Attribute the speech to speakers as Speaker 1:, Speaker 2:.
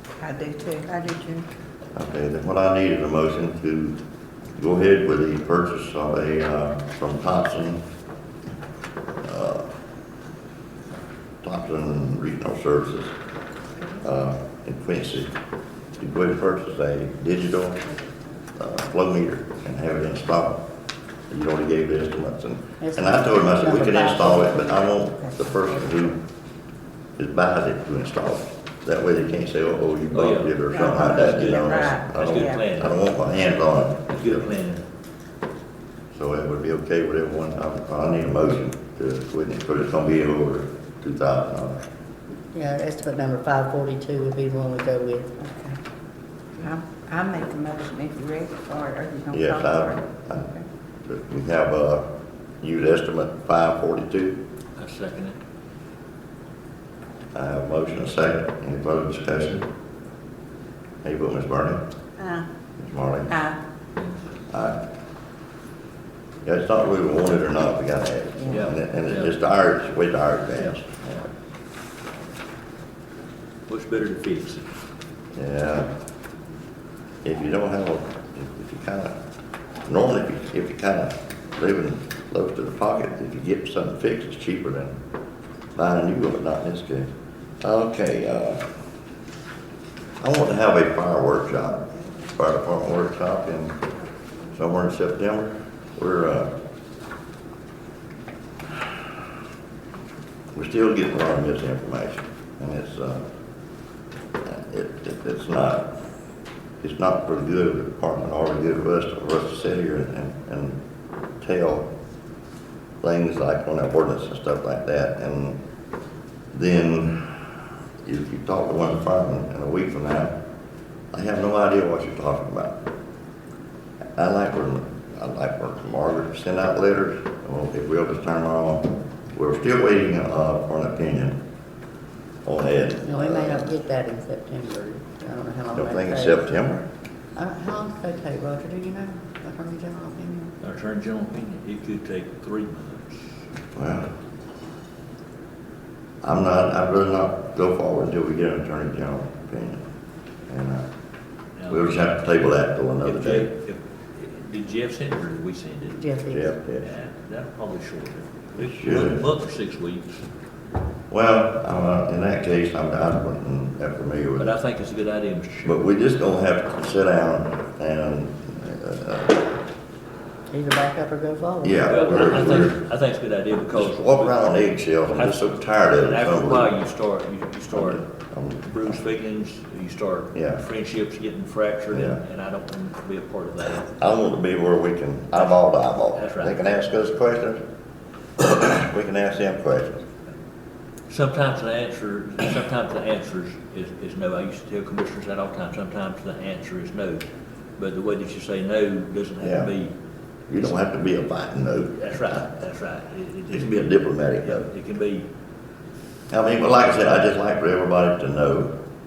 Speaker 1: I do too. I do too.
Speaker 2: Okay, then what I need is a motion to go ahead with the purchase of a, uh, from Thompson, uh, Thompson Regional Services, uh, in Quincy, to go ahead and purchase a digital, uh, flow meter and have it installed. You already gave the estimates and, and I told him, I said, we can install it, but I want the person who is buys it to install it. That way they can't say, oh, oh, you bought it or something like that, you know?
Speaker 1: Right.
Speaker 2: I
Speaker 3: That's
Speaker 2: don't,
Speaker 3: good
Speaker 1: Yeah.
Speaker 2: I
Speaker 3: planning.
Speaker 2: don't want my hands on it.
Speaker 3: That's good planning.
Speaker 2: So it would be okay with everyone, I, I need a motion to, quit it, but it's gonna be over two thousand dollars.
Speaker 4: Yeah, estimate number five forty-two would be the one we go with.
Speaker 1: I, I make the motion if you're ready for it, or you don't.
Speaker 2: Yes,
Speaker 1: call
Speaker 2: I, I,
Speaker 1: for it.
Speaker 2: but we have a used estimate five forty-two.
Speaker 3: I second it.
Speaker 2: I have a motion, and a second, any further discussion? How you vote, Ms. Bernie?
Speaker 1: Aye.
Speaker 2: Ms. Marley?
Speaker 1: Aye.
Speaker 2: Aye. Yeah, it's not really wanted or not, we gotta have it.
Speaker 3: Yeah.
Speaker 2: And it- And
Speaker 3: Yeah.
Speaker 2: it's just ours, it's way to our advantage.
Speaker 3: What's better to fix?
Speaker 2: Yeah. If you don't have, a- if if you kind of, normally if you, if you kind of living close to the pocket, if you get something fixed, it's cheaper than buying a new one, but not in this case. Okay, uh, I want to have a fire workshop, fire department workshop in, somewhere in September. We're, uh, we're still getting a lot of misinformation, and it's, uh, it, it- it's not, it's not for the good of the department or the good of us, for us to sit here and, and tell things like on that ordinance and stuff like that, and then if you talk to one of the firemen in a week from now, they have no idea what you're talking about. I like when, I like when Margaret sent out letters, well, if we'll just turn around, we're still waiting, uh, for an opinion on Ed.
Speaker 4: No, we may not get that in September. I don't know how long.
Speaker 2: Don't
Speaker 4: that
Speaker 2: think it's
Speaker 4: takes.
Speaker 2: September.
Speaker 4: Uh, How long does that take, Roger? Do you know? Attorney General opinion?
Speaker 3: Our Attorney General opinion, it could take three months.
Speaker 2: Well, I'm not, I'd rather not go forward until we get an attorney general opinion. And, uh,
Speaker 3: Now,
Speaker 2: we'll just have to table that till another
Speaker 3: if
Speaker 2: day.
Speaker 3: Jeff- if- Did Jeff send it or did we send it?
Speaker 4: Jeff is.
Speaker 2: Yeah, yeah.
Speaker 3: Yeah, That'll probably shorten it.
Speaker 2: It should.
Speaker 3: A month or six weeks,
Speaker 2: Well, I'm, uh, in that case, I'm, I'm not familiar with
Speaker 3: but
Speaker 2: it.
Speaker 3: I think it's a good idea, Mr. Chairman.
Speaker 2: But we just gonna have to sit down and, uh,
Speaker 4: Either back up or go forward.
Speaker 2: Yeah.
Speaker 3: Well, I- I
Speaker 2: we're-
Speaker 3: think, I think it's a good idea because.
Speaker 2: just walk around on eggshells. I'm just so tired of it.
Speaker 3: After a
Speaker 2: Some-
Speaker 3: while, you start, you you start
Speaker 2: I'm-
Speaker 3: bruised feelings, you start
Speaker 2: Yeah.
Speaker 3: friendships getting fractured, and
Speaker 2: Yeah.
Speaker 3: and I don't want to be a part of that.
Speaker 2: I want to be where we can eyeball to eyeball.
Speaker 3: That's right.
Speaker 2: They can ask us questions. We can ask them questions.
Speaker 3: Sometimes the answer, sometimes the answer is, is no. I used to tell commissioners that all the time, sometimes the answer is no. But the way that you say no doesn't have to
Speaker 2: Yeah.
Speaker 3: be,
Speaker 2: You don't have to be a fighting no.
Speaker 3: that's right, that's right. It-
Speaker 2: It
Speaker 3: It
Speaker 2: can be a diplomatic no.
Speaker 3: It can be,
Speaker 2: I mean, but like I said, I just like for everybody to know